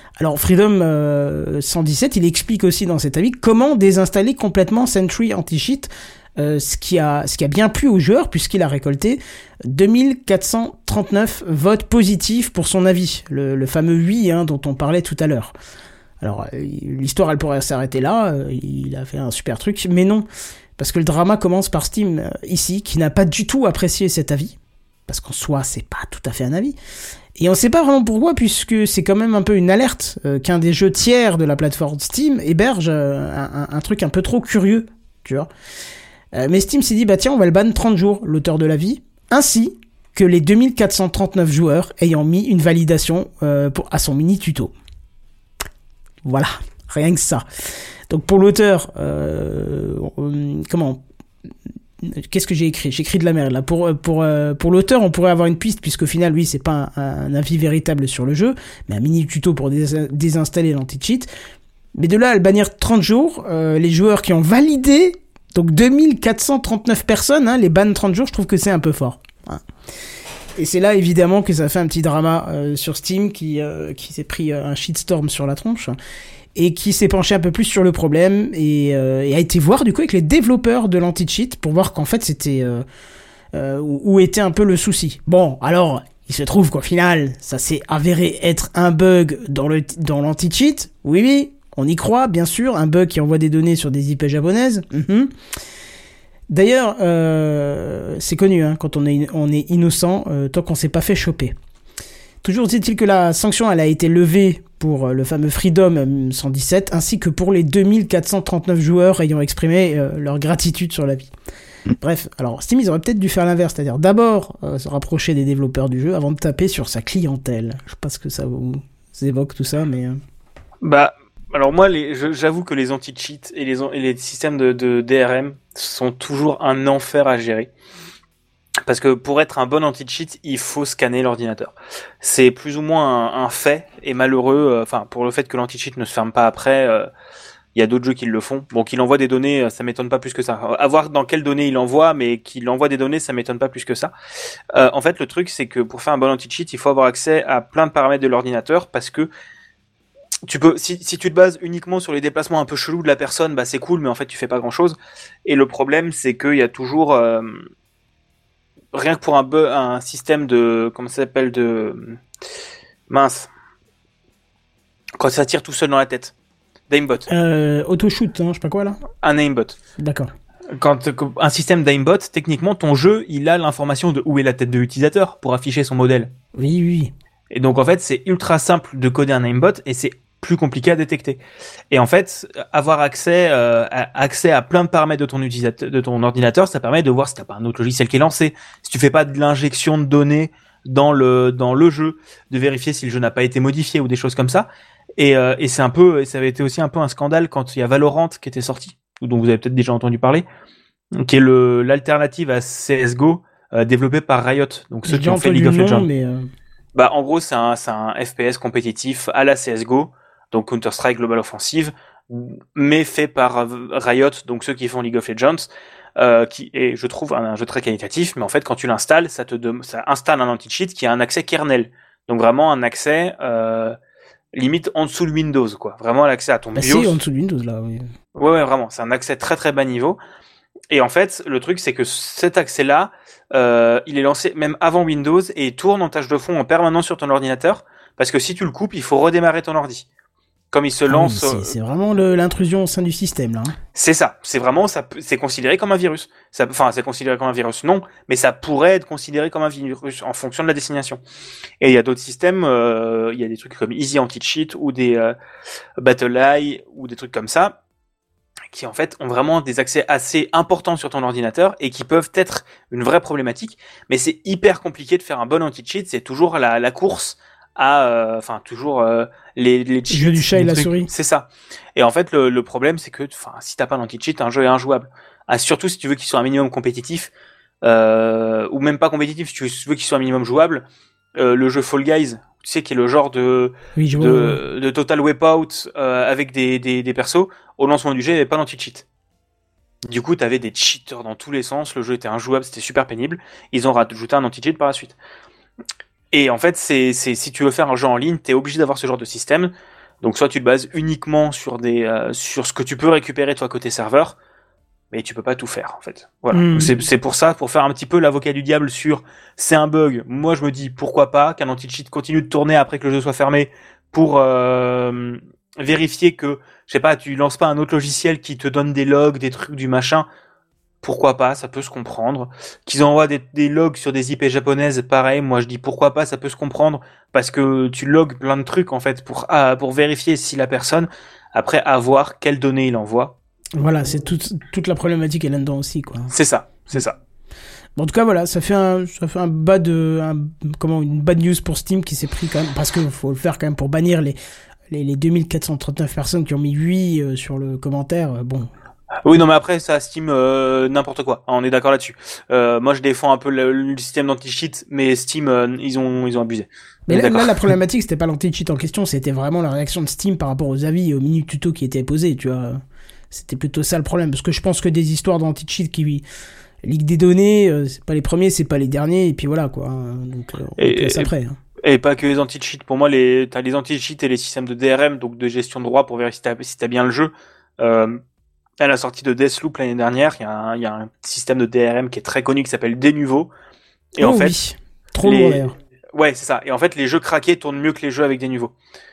Alors Freedom euh, 117, il explique aussi dans cet avis comment désinstaller complètement Sentry Anti-Cheat, euh, ce, qui a, ce qui a bien plu aux joueurs puisqu'il a récolté 2439 votes positifs pour son avis, le, fameux oui hein, dont on parlait tout à l'heure. Alors euh, l'histoire elle pourrait s'arrêter là, euh, il a fait un super truc, mais non, parce que le drama commence par Steam ici qui n'a pas du tout apprécié cet avis, parce qu'en soi c'est pas tout à fait un avis. Et on sait pas vraiment pourquoi, puisque c'est quand même un peu une alerte qu'un des jeux tiers de la plateforme Steam héberge un- un truc un peu trop curieux, tu vois. Euh, mais Steam s'est dit, bah tiens, on va le ban 30 jours, l'auteur de l'avis, ainsi que les 2439 joueurs ayant mis une validation euh, pour, à son mini tuto. Voilà, rien que ça. Donc pour l'auteur, euh, euh, comment? Qu'est-ce que j'ai écrit? J'ai écrit de la merde là. Pour pour euh, pour l'auteur, on pourrait avoir une piste puisqu'au final, lui, c'est pas un, avis véritable sur le jeu, mais un mini tuto pour dés- désinstaller l'anti-cheat. Mais de là à le bannir 30 jours, euh, les joueurs qui ont validé, donc 2439 personnes, hein, les bans 30 jours, je trouve que c'est un peu fort. Et c'est là évidemment que ça fait un petit drama euh, sur Steam qui euh, qui s'est pris euh, un shitstorm sur la tronche et qui s'est penché un peu plus sur le problème et, a été voir du coup avec les développeurs de l'anti-cheat pour voir qu'en fait c'était où, où était un peu le souci. Bon, alors il se trouve qu'au final ça s'est avéré être un bug dans le dans l'anti-cheat. Oui, oui, on y croit bien sûr, un bug qui envoie des données sur des IP japonaises. Mhm. D'ailleurs, euh, c'est connu, hein, quand on est, on est innocent, euh, tant qu'on s'est pas fait choper. Toujours dit-il que la sanction, elle a été levée pour euh, le fameux Freedom euh, 117, ainsi que pour les 2439 joueurs ayant exprimé leur gratitude sur la vie. Bref, alors Steam, ils auraient peut-être dû faire l'inverse, c'est-à-dire d'abord se rapprocher des développeurs du jeu avant de taper sur sa clientèle. Je sais pas ce que ça vous évoque tout ça, mais... Bah, alors moi, j'avoue que les anti-cheats et les, et systèmes de, DRM sont toujours un enfer à gérer. Parce que pour être un bon anti-cheat, il faut scanner l'ordinateur. C'est plus ou moins un, fait, et malheureux, euh, enfin, pour le fait que l'anti-cheat ne se ferme pas après, euh, il y a d'autres jeux qui le font. Bon, qu'il envoie des données, euh, ça m'étonne pas plus que ça. À voir dans quelles données il envoie, mais qu'il envoie des données, ça m'étonne pas plus que ça. Euh, en fait, le truc, c'est que pour faire un bon anti-cheat, il faut avoir accès à plein de paramètres de l'ordinateur, parce que tu peux, si, si tu te bases uniquement sur les déplacements un peu chelous de la personne, bah c'est cool, mais en fait tu fais pas grand chose. Et le problème, c'est qu'il y a toujours, euh, rien que pour un, un système de, comment ça s'appelle, de, mince, quand ça tire tout seul dans la tête, d'aimbot, Euh, auto-shoot, hein, je sais pas quoi là. un aimbot. D'accord. Quand un système d'aimbot, techniquement, ton jeu, il a l'information de où est la tête de l'utilisateur pour afficher son modèle. Oui, oui. Et donc en fait, c'est ultra simple de coder un aimbot et c'est plus compliqué à détecter. Et en fait, avoir accès euh, à, accès à plein de paramètres de ton utilisateur, de ton ordinateur, ça permet de voir si t'as pas un autre logiciel qui est lancé, si tu fais pas de l'injection de données dans le dans le jeu, de vérifier si le jeu n'a pas été modifié ou des choses comme ça. Et, euh, et c'est un peu, et ça avait été aussi un peu un scandale quand il y a Valorant qui était sorti, dont vous avez peut-être déjà entendu parler, qui est le l'alternative à CS:GO euh, développé par Riot, donc ceux qui ont fait League of Legends. mais euh, Bah, en gros, c'est un, un FPS compétitif à la CSGO, donc Counter-Strike Global Offensive, mais fait par Riot, donc ceux qui font League of Legends, euh, qui est, je trouve, un, un jeu très qualitatif, mais en fait, quand tu l'installes, ça te ça installe un anti-cheat qui a un accès kernel. Donc vraiment un accès euh, limite en dessous de Windows, quoi. Vraiment l'accès à ton bah, BIOS. en dessous de Windows là. Oui. Ouais, ouais, vraiment. C'est un accès très très bas niveau. Et en fait, le truc, c'est que cet accès-là, euh, il est lancé même avant Windows et il tourne en tâche de fond en permanence sur ton ordinateur. Parce que si tu le coupes, il faut redémarrer ton ordi. Comme il se Ah oui, lance, c'est- euh, vraiment l'intrusion au sein du système là. hein. c'est ça. C'est vraiment, ça, c'est considéré comme un virus. Enfin, c'est considéré comme un virus, non, mais ça pourrait être considéré comme un virus en fonction de la destination. Et il y a d'autres systèmes, euh, il y a des trucs comme Easy Anti-Cheat ou des euh, BattleEye ou des trucs comme ça, qui en fait ont vraiment des accès assez importants sur ton ordinateur et qui peuvent être une vraie problématique. Mais c'est hyper compliqué de faire un bon anti-cheat. C'est toujours la, la course à, euh, enfin, toujours euh, les, les cheats, jeu du chat et la trucs. souris. C'est ça. Et en fait, le, le problème, c'est que, enfin, si t'as pas d'anti-cheat, un jeu est injouable. Ah, surtout si tu veux qu'il soit un minimum compétitif, euh, ou même pas compétitif, si tu veux qu'il soit un minimum jouable, euh, le jeu Fall Guys, tu sais, qui est le genre de, Oui, de, de Total Wipeout euh, avec des, des, des persos, au lancement du jeu, il n'y avait pas d'anti-cheat. Du coup, t'avais des cheaters dans tous les sens, le jeu était injouable, c'était super pénible. Ils ont rajouté un anti-cheat par la suite. Et en fait, c'est, si tu veux faire un jeu en ligne, t'es obligé d'avoir ce genre de système. Donc, soit tu te bases uniquement sur des, euh, sur ce que tu peux récupérer toi côté serveur, mais tu peux pas tout faire en fait. Voilà. Mm. C'est, c'est pour ça, pour faire un petit peu l'avocat du diable sur c'est un bug. Moi, je me dis pourquoi pas qu'un anti-cheat continue de tourner après que le jeu soit fermé pour euh, vérifier que, je sais pas, tu lances pas un autre logiciel qui te donne des logs, des trucs, du machin. Pourquoi pas, ça peut se comprendre. Qu'ils envoient des, des logs sur des IP japonaises, pareil, moi je dis pourquoi pas, ça peut se comprendre, parce que tu logs plein de trucs en fait pour, ah, pour vérifier si la personne, après avoir quelles données il envoie. Voilà, c'est toute, toute la problématique est là-dedans aussi quoi. C'est ça, c'est ça. Bon, en tout cas, voilà, ça fait un, ça fait un bad, un, comment, une bad news pour Steam qui s'est pris quand même, parce qu'il faut le faire quand même pour bannir les, les, les 2439 personnes qui ont mis 8 euh, sur le commentaire. euh, Bon, Oui, non, mais après, ça Steam euh, n'importe quoi. On est d'accord là-dessus. Euh, moi, je défends un peu le, le système d'anti-cheat, mais Steam, euh, ils ont, ils ont abusé. Mais là, la problématique, c'était pas l'anti-cheat en question, c'était vraiment la réaction de Steam par rapport aux avis et aux minutes tuto qui étaient posées, tu vois. C'était plutôt ça le problème, parce que je pense que des histoires d'anti-cheat qui liquent des données, c'est pas les premiers, c'est pas les derniers, et puis voilà, quoi. hein. Donc, on et- après. hein. Et pas que les anti-cheats. Pour moi, les, t'as les anti-cheats et les systèmes de DRM, donc de gestion de droit pour vérifier si t'as, si t'as bien le jeu. Euh, à la sortie de Deathloop l'année dernière, il y, a un- il y a un système de DRM qui est très connu qui s'appelle Denuvo. Et en Oh fait, oui. Trop les-. Ouais, c'est ça. Et en fait, les jeux craqués tournent mieux que les jeux avec des niveaux.